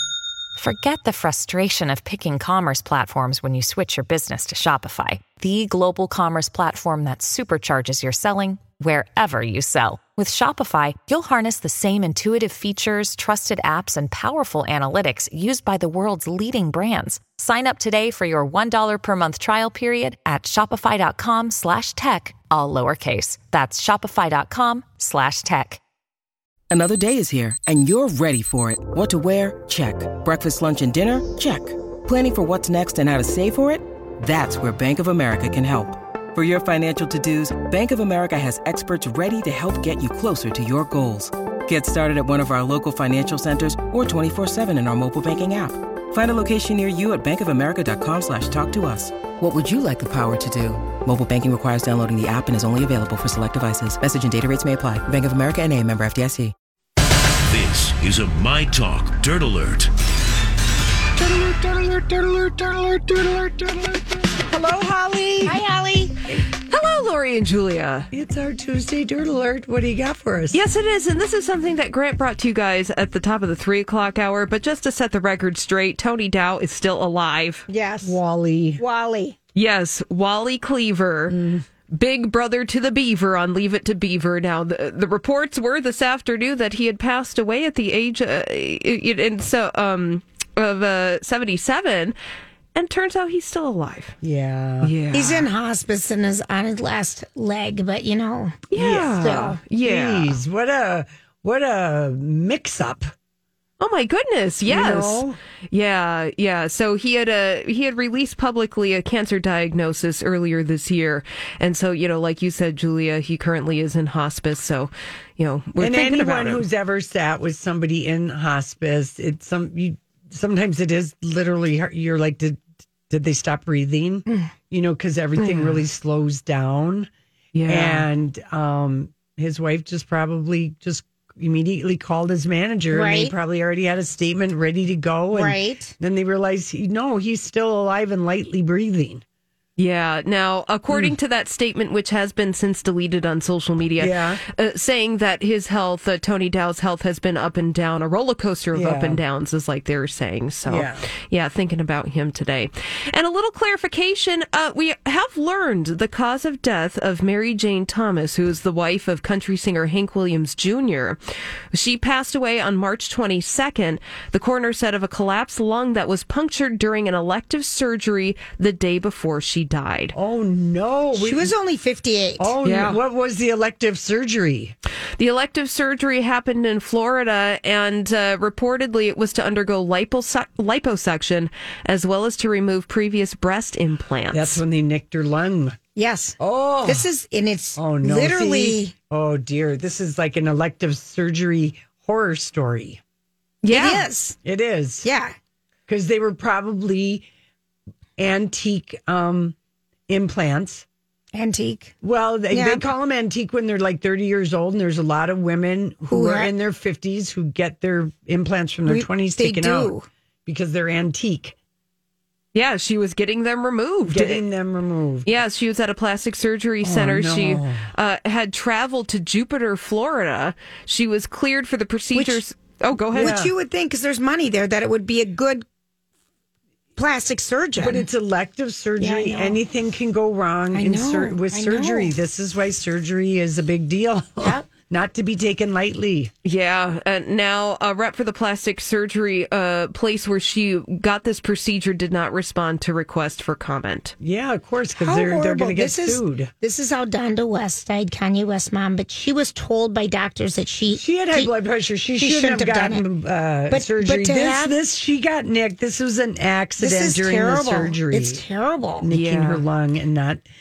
Forget the frustration of picking commerce platforms when you switch your business to Shopify, the global commerce platform that supercharges your selling wherever you sell. With Shopify, you'll harness the same intuitive features, trusted apps, and powerful analytics used by the world's leading brands. Sign up today for your $1 per month trial period at shopify.com slash tech, all lowercase. That's shopify.com slash tech. Another day is here, and you're ready for it. What to wear? Check. Breakfast, lunch, and dinner? Check. Planning for what's next and how to save for it? That's where Bank of America can help. For your financial to-dos, Bank of America has experts ready to help get you closer to your goals. Get started at one of our local financial centers or 24-7 in our mobile banking app. Find a location near you at bankofamerica.com slash talk to us. What would you like the power to do? Mobile banking requires downloading the app and is only available for select devices. Message and data rates may apply. Bank of America and a member FDIC. This is a My Talk Dirt Alert. Hello, Holly. Hi, Holly. Hello, Lori and Julia. It's our Tuesday Dirt Alert. What do you got for us? Yes, it is. And this is something that Grant brought to you guys at the top of the three o'clock hour. But just to set the record straight, Tony Dow is still alive. Yes. Wally. Mm-hmm. Wally. Yes, Wally Cleaver. Big brother to the beaver on Leave It to Beaver. Now, the, the reports were this afternoon that he had passed away at the age uh, and so um, of uh, 77. And turns out he's still alive. Yeah. Yeah. He's in hospice and is on his last leg, but you know, yeah. So, yeah. Jeez, what a what a mix up. Oh my goodness! Yes, know? yeah, yeah. So he had a he had released publicly a cancer diagnosis earlier this year, and so you know, like you said, Julia, he currently is in hospice. So, you know, we're and thinking anyone about him. who's ever sat with somebody in hospice, it's some you sometimes it is literally hard- you're like did did they stop breathing? Mm. You know, cuz everything really slows down yeah, and um his wife just probably just immediately called his manager and he Right. probably already had a statement ready to go and right? Then they realize, he, no, he's still alive and lightly breathing. yeah. Now, according Hmm. to that statement, which has been since deleted on social media, Yeah. uh, saying that his health, uh, Tony Dow's health, has been up and down, a roller coaster of up Yeah. and downs, is like they were saying. So, Yeah. yeah, thinking about him today. And a little clarification uh, we have learned the cause of death of Mary Jane Thomas, who is the wife of country singer Hank Williams Jr. She passed away on March 22nd. The coroner said of a collapsed lung that was punctured during an elective surgery the day before she died. Oh no, we, She was only 58. oh, Yeah. no. what was the elective surgery? The elective surgery happened in Florida, and uh, reportedly it was to undergo liposu- liposuction as well as to remove previous breast implants. That's when they nicked her lung. Yes. Oh, This is, and it's oh no, literally, See? Oh dear, this is like an elective surgery horror story. yeah, it is. It is Yeah. because they were probably antique um, implants. Antique. Well, they, Yeah. they call them antique when they're like 30 years old, and there's a lot of women who Who are ha- in their 50s who get their implants from their We- 20s they taken do. out because they're antique, yeah, she was getting them removed. getting them removed. yeah, she was at a plastic surgery Oh, center. She no. uh, had traveled to Jupiter, Florida. She was cleared for the procedures. oh, go ahead. Which you would think, because there's money there, that it would be a good plastic surgeon. But it's elective surgery. know. Anything can go wrong I in sur- know, with I surgery. know. This is why surgery is a big deal, Yep. not to be taken lightly. Yeah. Uh, now, a rep for the plastic surgery uh, place where she got this procedure did not respond to request for comment. Yeah, of course, because How they're, they're horrible. going to get this is, sued. This is how Donda West died, Kanye West mom, but she was told by doctors that she She had high blood pressure. She, she shouldn't, shouldn't have have gotten uh, But- but surgery. to this, have- this, she got nicked. This was an This accident is during terrible. the surgery. It's terrible. nicking Yeah. her lung and not